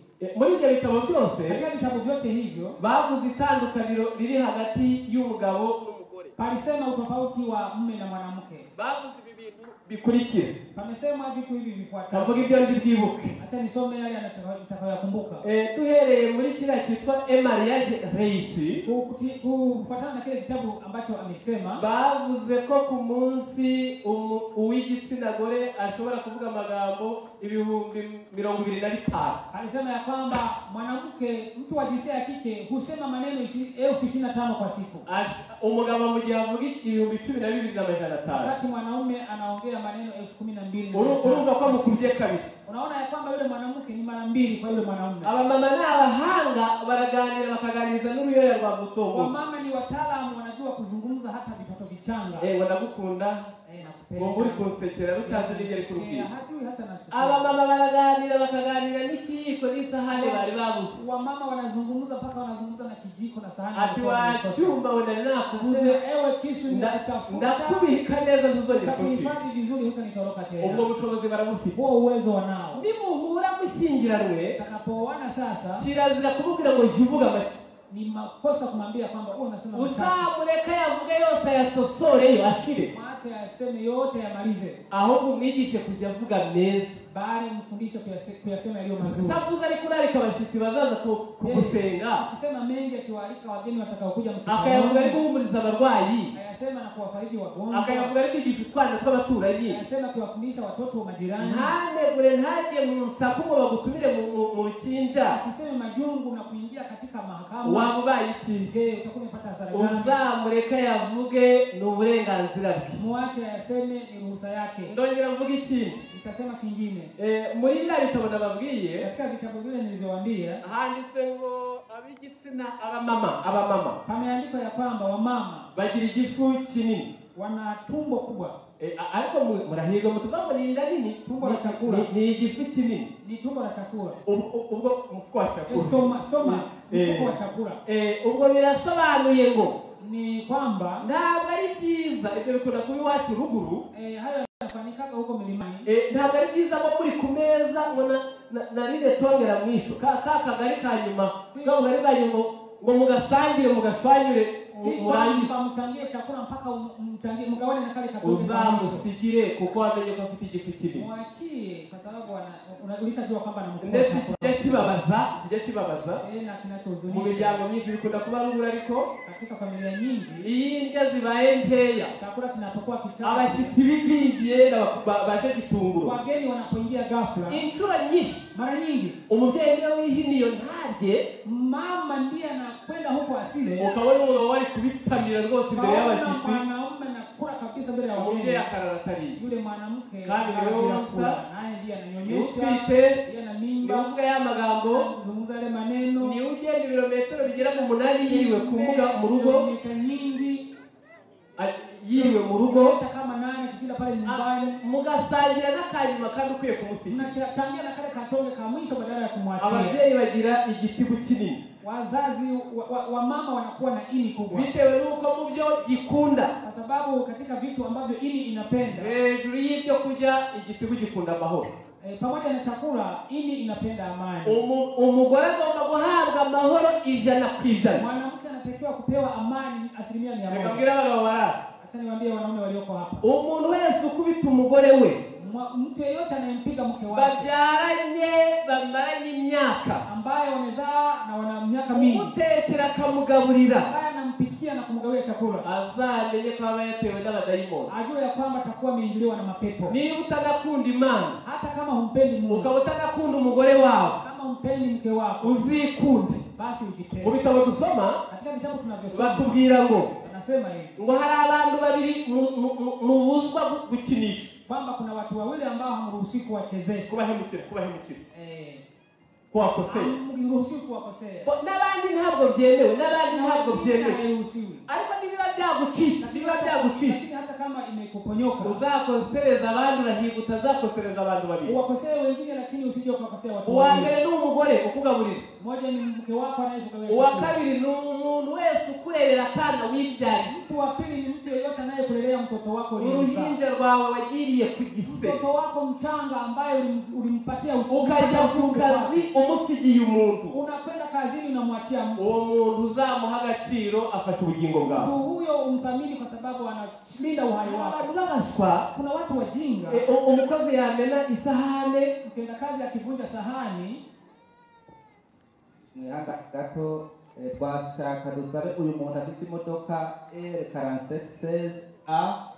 E, muri ibyo bitabo byose katika vitabu vyote hivyo bavuze itandukaniro riri hagati y'umugabo palisema utofauti wa mume na mwanamke. Bavuze ibi bintu Pamesema vitu hivi vifuatavyo kavuga ibyo ndi bwibuke Acha nisome yale anataka- nitakayoyakumbuka. Eh, tuhereye muri kila kitwa e mariage reisi kufuatana na kile kitabu ambacho amesema. Bavuze ko ku munsi umu- uw'igitsina gore ashobora kuvuga amagambo ibihumbi mirongo ibiri na bitanu. Alisema ya kwamba mwanamke mtu wa jinsia ya kike husema maneno ishi- elfu ishirini na tano kwa siku. Umugabo gihe ibihumbi cumi na bibiri n'amajana atanu. Wakati mwanaume anaongea maneno elfu kumi na mbili urumva ko amukubye kabiri. Unaona ya kwamba yule mwanamke ni mara mbili kwa yule mwanaume. Abamama ni abahanga baraganira bakaganiriza n'uruyoya rwa uwo wamama ni wataalamu wanajua kuzungumza hata vitoto vichanga. Eh, Eh, ngo nakupenda. rutazi n'ibyo ari kurubwira. Abamama baraganira bakaganira n'ikiyiko n'isahani bari babuze. wamama wanazungumza mpaka wanazungumza na kijiko na sahani ati wacyumba we nari nakubuze. Ewe kisu nda- ndakubika neza ntuzongera vizuri hutanitoroka ubwo bushobozi barabufite huo uwezo wanao. Nimuhura mushyingiranwe sasa kirazira kumubwira ngo jya uvuga make ni makosa kumwambia kwamba huo unasema uzamureka yavuge yose ayasosoreyo ashire mwache yaseme yote yamalize. Ahubwo umwigishe kujya avuga meza bali mfundishe kuyase- kuyasema yaliyo mazuri. savuze za urarika abashyitsi bazaza ku- kugusenga akisema mengi akiwaalika wageni watakaokuja akayavuga ari mkutano guhumuriza abarwayi ayasema na kuwafariji wagonjwa. Akayavuga ari kwigisha utwana tw'abaturanyi ayasema kuwafundisha watoto wa majirani. Nande kule mu munsakumo bagutumire mu- kinja asiseme majungu na kuingia katika mahakama. Wamubaye ubaye iki je utakuwa umepata hasara gani? Uzamureka yavuge ni uburenganzira bwe muache ayaseme ni ruhusa yake. Ndongera mvuga ikindi nitasema kingine. Eh, muri biriya bitabo nababwiye katika vitabu vile nilivyowaambia handitse ngo ab'igitsina abamama abamama. pameandikwa ya kwamba wamama bagira igifu kinini. wana tumbo kubwa. E, ariko mu- murahirwa mutuvuga ni inda nini? Tumbo la chakula. ni- igifu kinini. Ni tumbo la chakula. Ubwo mfuko wa chakula. Soma stoma Eh. mfuko wa chakula. Eh, ubwo birasobanuye ngo ni kwamba ntabwo ari byiza ibyo bikunda kuba iwacu ruguru. Eh, ntabwo ari byiza ngo muri ku meza ngo na- na- narire tongera mwisho. Ka ka kagari ka nyuma. Ka kagari ka nyuma ngo mugasangire mugashwanyure mu- si murangize kwamba mchangie chakula mpaka um- mchangie mgawane na kale kadogo ka uzamusigire kuko wamenye ko afite igifu kibi mwachie kwa sababu ulishajua kwamba anamkula ndetse kijya kibabaza kijya kibabaza Eh, na mu miryango myinshi bikunda kuba rubura ariko katika familia nyingi. Iyi indya zibaye nkeya chakula kinapokuwa kichache abashitsi bibinjiye na- baje gitunguro wageni wanapoingia ghafla. Inshuro nyinshi mara nyingi. Umubyeyi niwe wihiniyo ntarye mama ndiye anakwenda huko asile. Ukabona wari kubitamira rwose imbere y'abashyitsi. Umubyeyi akarara atariye Kandi niwe wonsa, ananyonyesha utwite ndiye ana ni mimba uvuga ya magambo. Niwe ugenda ibirometero bigera mu munani yiriwe ku mbuga mu rugo. yiriwe mu rugo. Mugasangira n'akanyuma kandi ukwiye kumusiga. Ababyeyi bagira igitigu kinini wazazi wa, wa, wa mama wanakuwa na ini kubwa. Bitewe n'uko mu byo gikunda kwa sababu katika vitu ambavyo ini inapenda. Hejuru y'ibyo kurya igitugu gikunda amahoro. E, pamoja na chakula ini inapenda amani. Umu- umugore agomba guhabwa amahoro ijana ku ijana. Mwanamke anatakiwa kupewa amani asilimia mia moja. Acha niwaambie wanaume walioko hapa. Umuntu wese ukubita umugore we mtu yeyote anayempiga mke wake babyaranye bamaranye imyaka. ambaye wamezaa na wana miaka mingi umutekera akamugaburira. ambaye anampikia na kumgawia chakula azamenye ko aba yatewe n'abadayimoni ajue ya kwamba atakuwa ameingiliwa na mapepo. Niba utanakunda imana hata kama humpendi Mungu ukaba utanakunda umugore wawe kama humpendi mke wako uzikunde. basi mu ujitenge bitabo dusoma katika vitabu tunavyosoma batubwira ngo anasema hivi. ngo hari abantu babiri mu- mu- mu- mubuzwa gukinisha kwamba kuna watu wawili ambao hamruhusi kuwachezesha. Kubahemukira kubahemukira eh, kuwakosea. N'abandi ntabwo byemewe n'abandi ntabwo byemewe ariko nibiba byagucitse nibiba byagucitse uzakosereza abandi urahiga utazakosereza abantu babiri uwa mbere ni umugore ukugaburira uwa kabiri ni umuntu wese ukurerera akana uliyemzaa. uruhinja rwawe wagiriye ku gise ukajya ku kazi umusigiye umuntu. Unakwenda kazini unamwachia mtu. Uwo muntu uzamuha agaciro afashe ubugingo mtu bwawe huyo umthamini kwa sababu analinda uhai wako. Abantu babaswa kuna watu wajinga. E, umukozi yamena isahane. Mtendakazi akivunja sahani. Mwihanga gato eh, twashaka dusabe uyu muntu afise imodoka R4716 A